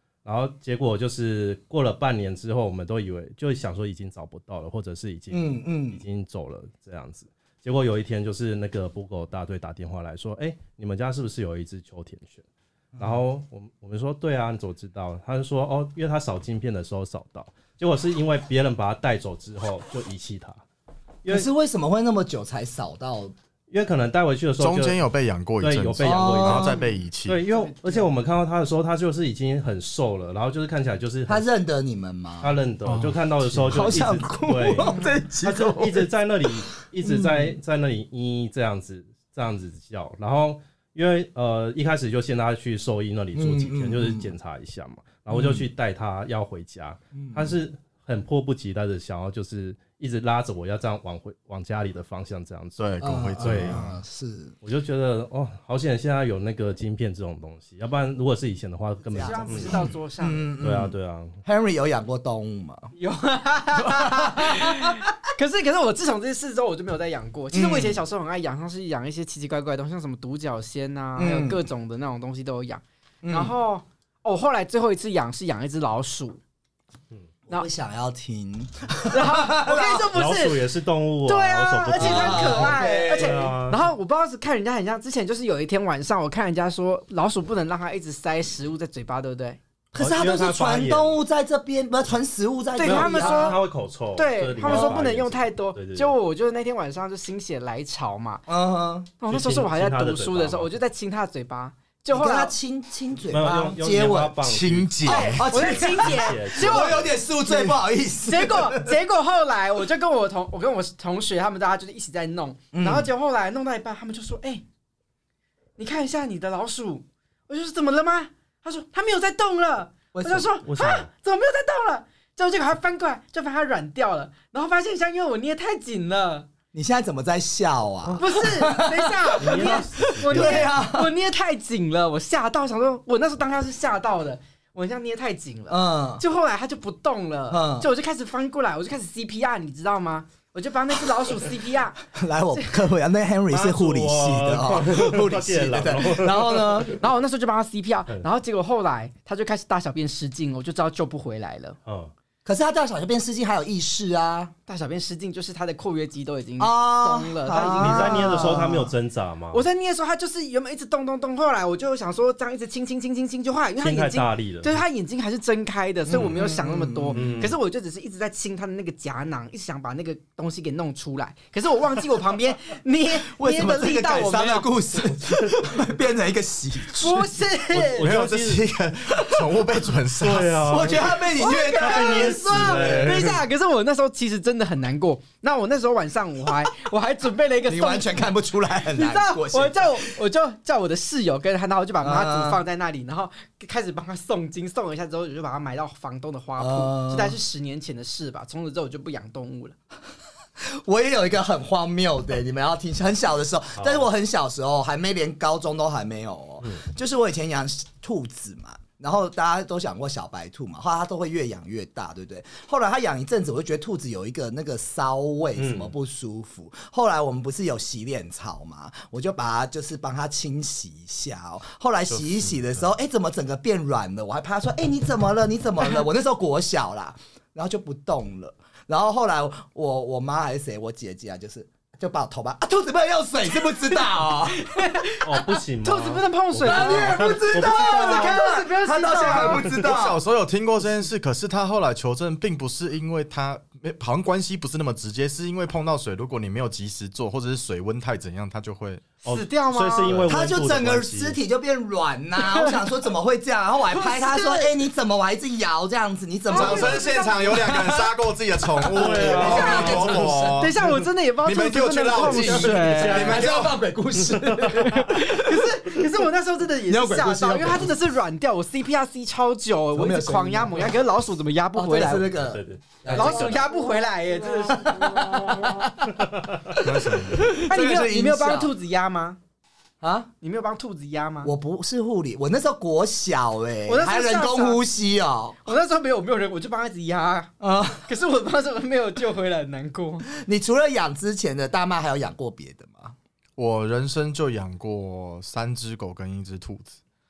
然后结果就是过了半年之后，我们都以为就想说已经找不到了，或者是已经嗯已嗯，经走了这样子。结果有一天，就是那个捕狗大队打电话来说：“哎、你们家是不是有一只秋田犬？”然后我们我们说：“对啊，你怎么知道？”他就说：“哦，因为他扫镜片的时候扫到，结果是因为别人把它带走之后就遗弃它，因可为是为什么会那么久才扫到？因为可能带回去的时候中就间有被养过一对阵有子被，养过一哦次。然后再被遗弃。对，因为而且我们看到它的时候，它就是已经很瘦了，然后就是看起来就是他很认得你们吗？它认得，就看到的时候就好一直想哭对，哦，这一集他就一直 在那里，一直在嗯在那里咦这样子这样子叫，然后因为呃一开始就先让他去兽医那里住几嗯嗯天，嗯就是检查一下嘛，然后我就去带他要回家，嗯他是很迫不及待的想要就是一直拉着我要这样往回往家里的方向这样子，对，狗会这对样。嗯是我就觉得哦好险现在有那个晶片这种东西，要不然如果是以前的话根本希就望不是到桌上。嗯对啊对啊， ，Henry 有养过动物吗？有，可是可是我自从这件事之后，我就没有再养过。其实嗯我以前小时候很爱养，像是养一些奇奇怪怪的东西，像什么独角仙啊，嗯还有各种的那种东西都有养。嗯然后哦，后来最后一次养是养一只老 鼠，我不想要听，哦我跟你说不老鼠是，也是动物啊，对我啊手，不而且知道它很可爱，啊，OK 而且对啊，然后我不知道是看人家很像，之前就是有一天晚上，我看人家说老鼠不能让它一直塞食物在嘴巴，对不对？可是他都是传动物在这边，不是传食物在这对里啊他们说他会口臭，就是对哦里面他们说有不能用发炎太多对对，对就我就那天晚上就心血来潮嘛，嗯哼，然后那时候是我还在读书的时去亲候，我就在亲它的嘴巴，就你后跟来他亲亲嘴什么没有巴用，用接棉花吻，棒去清洁，哦，我在清 洁，结果有点宿醉，不好意思。结果结果后来我就跟我同我跟我同学他们大家就是一起在弄，嗯然后结果后来弄到一半，他们就说：“哎、你看一下你的老鼠。”我就说：“怎么了吗？”他说：“它没有在动了。”为我什么就说：“为什么啊，怎么没有在动了？”结果结果他翻过来，就发现它软掉了，然后发现像因为我捏太紧了，你现在怎么在笑啊？不是，等一下，我你要捏我对捏、啊我捏太紧了，我吓到，想说我那时候当下是吓到的，我好像捏太紧了。嗯，就后来它就不动了，嗯就我就开始翻过来，我就开始 CPR，你知道吗？我就帮那只老鼠 CPR，嗯 来我科普一下，那 Henry 啊是护理系的哦， 护理系的。对然后呢，然后我那时候就帮它 CPR，、嗯然后结果后来它就开始大小便失禁了，我就知道救不回来了。嗯，可是他到小学变司机还有意识啊大小便失禁就是它的括约肌都已经，啊！松嗯了啊嗯你在捏的时候，它没有挣扎吗？我在捏的时候它就是原本一直动动动，后来我就想说这样一直亲亲亲亲亲，就后来因为它心太眼睛。大力了，对，它眼睛还是睁开的，所以我没有想那么多。嗯嗯嗯可是我就只是一直在亲它的那个夹囊，一直想把那个东西给弄出来。可是我忘记我旁边 捏为捏什么的这力个道感我伤没的有，故事 变成一个喜剧？不是，我没有，就这是是一个宠物被准杀。对啊，我觉得他被你虐待。被捏死了欸等一下，可是我那时候其实真的很难过。那我那时候晚上我还 我还准备了一个你送完，全看不出来，很你知难道，过。啊我叫我就叫我的室友跟他，然后我就把妈祖放在那里，然后开始帮他诵经，诵了一下之后，我就把它埋到房东的花啊啊圃，这大概是十年前的事吧。从此之后我就不养动物了。我也有一个很荒谬的，你们要听。很小的时候，但是我很小时候还没连高中都还没有哦、就是我以前养兔子嘛。然后大家都养过小白兔嘛，后来它都会越养越大，对不对？后来它养一阵子，我就觉得兔子有一个那个骚味，什么不舒服。后来我们不是有洗脸槽嘛，我就把它就是帮它清洗一下哦。后来洗一洗的时候，哎，怎么整个变软了？我还怕它说，哎，你怎么了？你怎么了？我那时候国小啦，然后就不动了。然后后来我我妈还是谁，我姐姐啊，就是就把我头发啊，兔子不能用水，知不知道啊？哦不行吗，兔子不能碰水你也啊！不知道，兔子不要洗他澡到现在还啊！不知我小道。时候有听过这件事，可是他后来求证，并不是因为他没诶好像关系不是那么直接，是因为碰到水，如果你没有及时做，或者是水温太怎样，它就会哦死掉吗？所以是因为他温就度的整个关系尸体就变软呐、我想说怎么会这样？然后我还拍他说：“哎、你怎么？我还一直摇这样子，你怎么？” 掌声！现场有两个人杀过自己的宠物，对啊阿弥陀佛等一下，我真的也不知道你们兔给我子去真的绕碰境，水。你你们们就给要我放鬼故事， 可是我那时候真的也你是有鬼吓故事到，因为吗它真的是软掉，我 CPR C 超久，么我没一有直狂压猛压，可是老鼠怎么压 不哦回来对？是那对个对，老鼠压不回来耶，真的是。那什么？ 那你没这个是有你没有音效帮兔子压吗？啊，你没有帮兔子压吗？我我不是护理，我那时候国小哎、我那时候还人工呼吸哦、我那时候没有没有人，我就帮它一直压，啊、可是我那时候没有救回来，很难过。你除了养之前的大麦，还有养过别的吗？我人生就养过三只狗跟一只兔子，